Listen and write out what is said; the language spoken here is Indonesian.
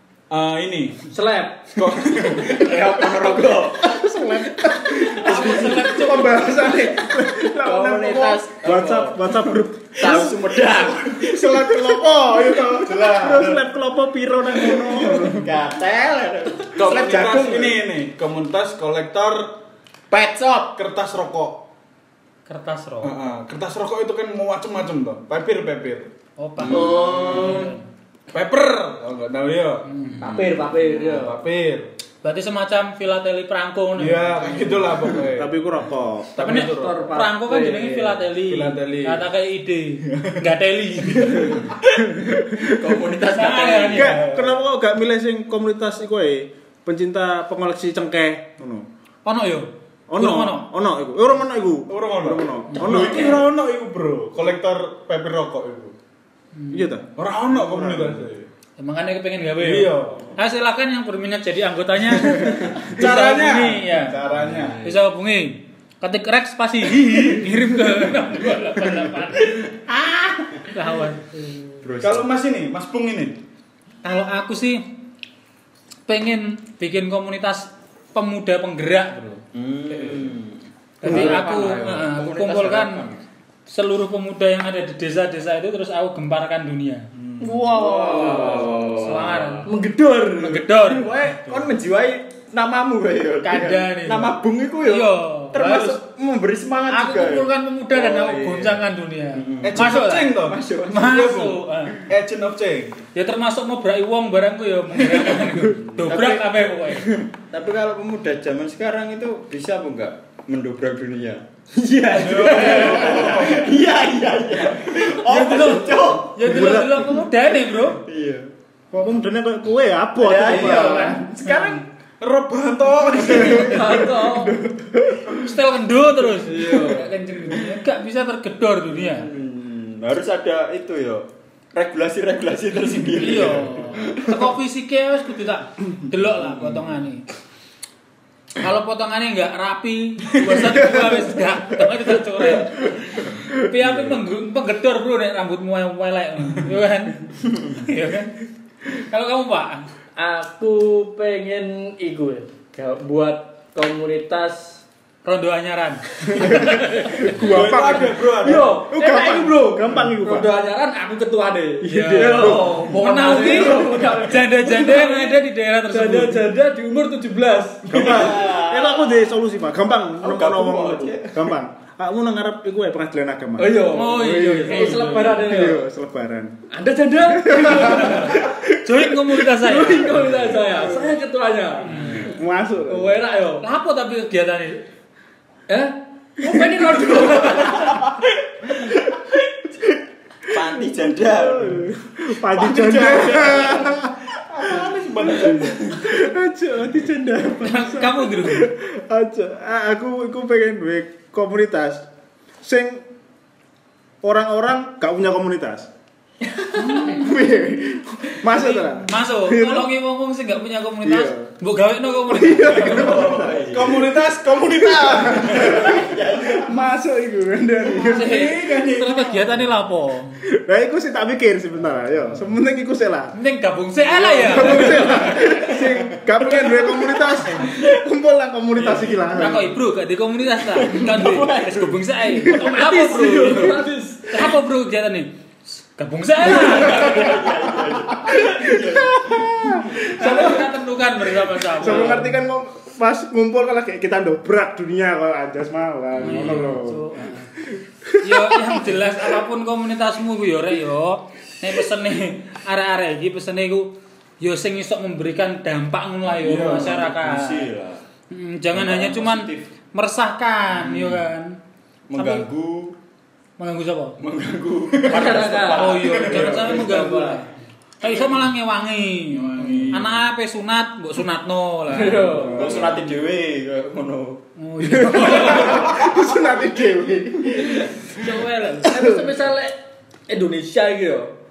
eh, ini. Slap. Kok Ya ponorogo. pembahasan nih. Komunitas WhatsApp WhatsApp grup tas Sumedang. seleb kelopo ya toh. Terus seleb kelopo piro nang ngono. Gatel. Slap komunitas jagung ini ini komunitas kolektor Pet shop. kertas rokok. kertas roh. Heeh, kertas rokok itu kan mau macem-macem toh. Paper, paper. Oh, Oh. Paper. Oh, enggak tahu ya. Papir, papir ya. Paper. Berarti semacam filateli perangko nih. Iya, kayak gitulah pokoknya. Tapi ku rokok. Tapi nek Betul. perangko kan jenenge filateli. Filateli. Kata kayak ide. Enggak teli. Komunitas Nah, gatel. iya. Enggak, kenapa kok gak milih sing komunitas iku ae? Pencinta pengoleksi cengkeh ngono. Ono yo. Ono, Kurang ono, ono iku. Eh, Ora ono iku. Orang ono. Ora ono. Ono. Ono iki ora ono iku, Bro. Kolektor paper rokok iku. Iya ta? Ora ono komunitasnya. Ya, makanya kepengen gawe. ya? Iya. Nah, silakan yang berminat jadi anggotanya. Bisa Caranya. hubungi, ya. Caranya. Bisa hubungi. Ketik Rex pasti hihi, kirim ke 6288. Ah, lawan. Kalau Mas ini, Mas Bung ini. Kalau aku sih pengen bikin komunitas pemuda penggerak, Bro. Jadi Harapan, aku harapan. eh, aku Komunitas kumpulkan harapan. seluruh pemuda yang ada di desa-desa itu terus aku gemparkan dunia. Wow. Semangat. Menggedor. Menggedor. Kowe kon menjiwai namamu kowe ya. Kandani. Nama Bung iku ya. Iya. Termasuk memberi semangat Aku juga. ya. kumpulkan pemuda dan Oh, aku iya. goncangkan dunia. Agent Masuk Eh, of lah. Change toh. Iya, Masuk. Masuk. eh. Agent of Change. Ya termasuk ngobrak wong barangku ya menggerakkan. Dobrak Tapi- kabeh pokoknya. Tapi kalau pemuda zaman sekarang itu bisa apa enggak mendobrak dunia? Iya. Iya, iya, iya. Oh, Ya Oh, belum. Ya delok-delok pemuda nih, Bro. Iya. Kok kemudian kayak kowe ya apa? Ya, coba? iya kan. Sekarang Rebahan toh. Atau setel kendor terus. Nggak kenceng dunia. Nggak bisa tergedor dunia. hmm, harus ada itu ya. Regulasi-regulasi tersendiri. Iya. Teko fisiknya wis kudu tak delok lah potongane. Kalau potongannya nggak rapi, bosan gua wis gak, tapi tak coret. Tapi api Iya. pengge- penggedor bro nek rambutmu yang welek, ya kan? Iya kan? Kalau kamu pak, Aku pengen iku ya, ga- buat komunitas rondo anyaran. Gua apa ada, Bro? Ada. Yo, Oh, enak gampang iku bro. Gampang iku, Pak. Rondo anyaran aku ketua deh. Iya. Oh, Mau Menaungi janda-janda yang ada di daerah tersebut. Janda-janda di umur 17. Gampang. Eh aku deh solusi Pak. Gampang Aku nongkrong gabung ngomong kok, Cek. Gampang. Aku nang ngarep iku ya pengadilan agama. Oh iya. Oh iya. Kayak selebaran ini. ya. Iya, selebaran. Anda janda? Join komunitas saya. Join komunitas saya. Saya ketuanya. Masuk. Oh, enak yo. Apa tapi kegiatan ini? Eh? Mau pengen dulu? Panti janda. Panti janda. Aja, panti janda. Kamu gitu. Aja, Ah, aku aku pengen duwe komunitas sing orang-orang gak punya komunitas. Wih. Masuk ta? Masuk. Kalau ki ngomong sih nggak punya komunitas, Iya. mbok gawe no komunitas. Komunitas, komunitas. Masuk iku kan iya. Terus kegiatannya lapo? Nah, iku sih tak pikir sebentar, yo. Sementing iku sih lah. Penting gabung sih ala ya. gitu Sing gak pengen duwe komunitas. Kumpul lah komunitas iki lah. Nah kok bro, gak di komunitas lah. Kan bro, es gabung saya. Apa bro? Apa bro kegiatan nih? Gabung saya. Sama kita tentukan bersama-sama. Sama ngerti kan mau pas ngumpul kan lagi kita dobrak dunia kalau anjas mau kan ngono lho. So, eh. Yo yang jelas apapun komunitasmu ku yo rek yo. Nek pesene arek-arek iki pesene ku yo sing iso memberikan dampak ngono lah yo Iya, Mesti masyarakat. lah. Hmm, jangan Dampak hanya yang cuman ya. positif. Hmm. meresahkan yo kan. Tapi- Mengganggu, mengganggu siapa? mengganggu. Oh iya, jangan sampai mengganggu lah. Kayak iso malah ngewangi. Anak ape sunat, mbok sunatno lah. Wong surati dhewe koyo ngono. Oh iya. Terus nanti dewe. Coba lah. Tapi misalnya Indonesia gitu yo.